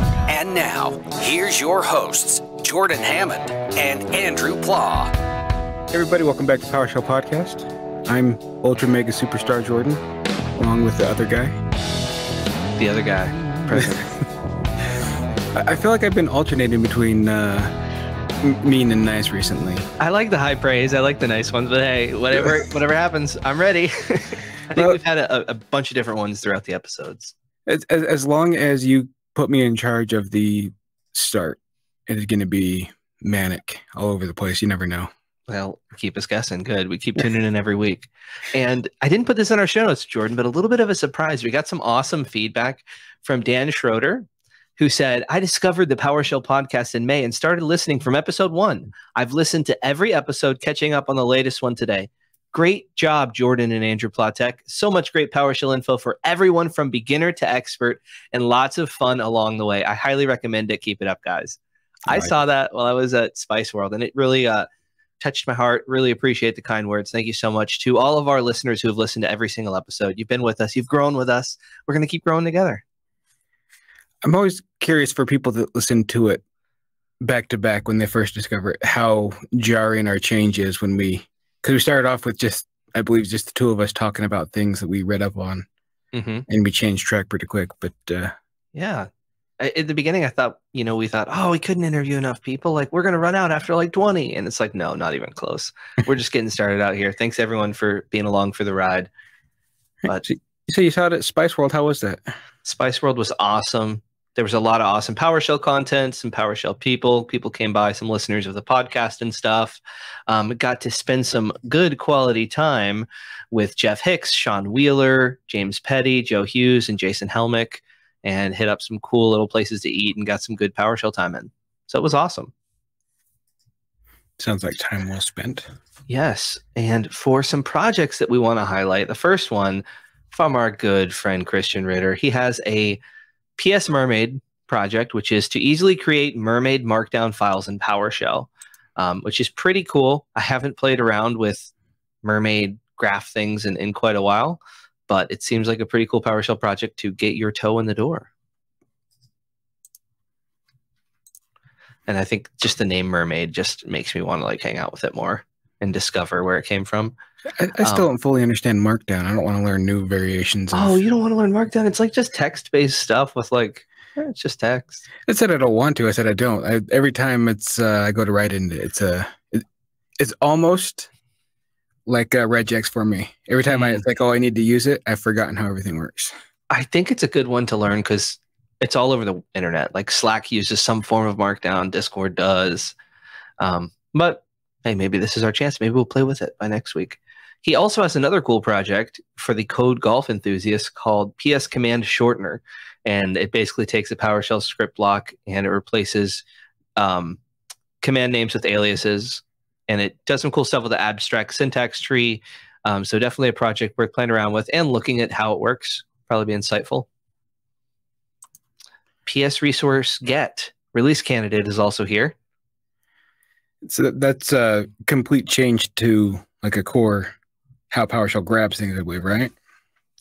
And now, here's your hosts, Jordan Hammond and Andrew Pla. Hey everybody, welcome back to PowerShell Podcast. I'm Ultra Mega Superstar Jordan, along with the other guy. The other guy, present. I I feel like I've been alternating between uh, m- mean and nice recently. I like the high praise. I like the nice ones, but hey, whatever whatever happens, I'm ready. I think Well- we've had a, a bunch of different ones throughout the episodes. As, as, as long as you put me in charge of the start, it is going to be manic all over the place. You never know. Well, keep us guessing. Good. We keep tuning in every week. And I didn't put this in our show notes, Jordan, but a little bit of a surprise. We got some awesome feedback from Dan Schroeder, who said, I discovered the PowerShell podcast in May and started listening from episode one. I've listened to every episode, catching up on the latest one today. Great job, Jordan and Andrew Platek. So much great PowerShell info for everyone from beginner to expert and lots of fun along the way. I highly recommend it. Keep it up, guys. I Right. saw that while I was at SpiceWorld and it really uh, touched my heart. Really appreciate the kind words. Thank you so much to all of our listeners who have listened to every single episode. You've been with us, you've grown with us. We're going to keep growing together. I'm always curious for people that listen to it back to back when they first discover it, how jarring our change is when we, because we started off with just, I believe, just the two of us talking about things that we read up on, Mm-hmm. and we changed track pretty quick. But uh, Yeah. At the beginning, I thought, you know, we thought, oh, we couldn't interview enough people. Like, we're going to run out after like 20. And it's like, no, not even close. we're just getting started out here. Thanks, everyone, for being along for the ride. But so, so you saw it at SpiceWorld. How was that? SpiceWorld was awesome. There was a lot of awesome PowerShell content, some PowerShell people. People came by, some listeners of the podcast and stuff. Um, got to spend some good quality time with Jeff Hicks, Sean Wheeler, James Petty, Joe Hughes, and Jason Helmick, and hit up some cool little places to eat and got some good PowerShell time in. So it was awesome. Sounds like time well spent. Yes. And for some projects that we want to highlight, the first one from our good friend Christian Ritter, he has a PS Mermaid project, which is to easily create mermaid markdown files in PowerShell, um, which is pretty cool. I haven't played around with mermaid graph things in, in quite a while, but it seems like a pretty cool PowerShell project to get your toe in the door. And I think just the name mermaid just makes me want to like hang out with it more and discover where it came from. I, I still Um, don't fully understand Markdown. I don't want to learn new variations. Of, Oh, you don't want to learn Markdown? It's like just text based stuff with like, eh, it's just text. I said I don't want to. I said I don't. I, every time it's uh, I go to write it, it's a it, it's almost like a regex for me. Every time I Mm. it's like, oh, I need to use it, I've forgotten how everything works. I think it's a good one to learn because it's all over the internet. Like Slack uses some form of Markdown, Discord does. Um, but hey, maybe this is our chance. Maybe we'll play with it by next week. He also has another cool project for the code golf enthusiasts called PS Command Shortener. And it basically takes a PowerShell script block and it replaces um, command names with aliases. And it does some cool stuff with the abstract syntax tree. Um, so definitely a project worth playing around with and looking at how it works. Probably be insightful. PS Resource Get release candidate is also here. So that's a complete change to like a core how PowerShell grabs things, I believe, right?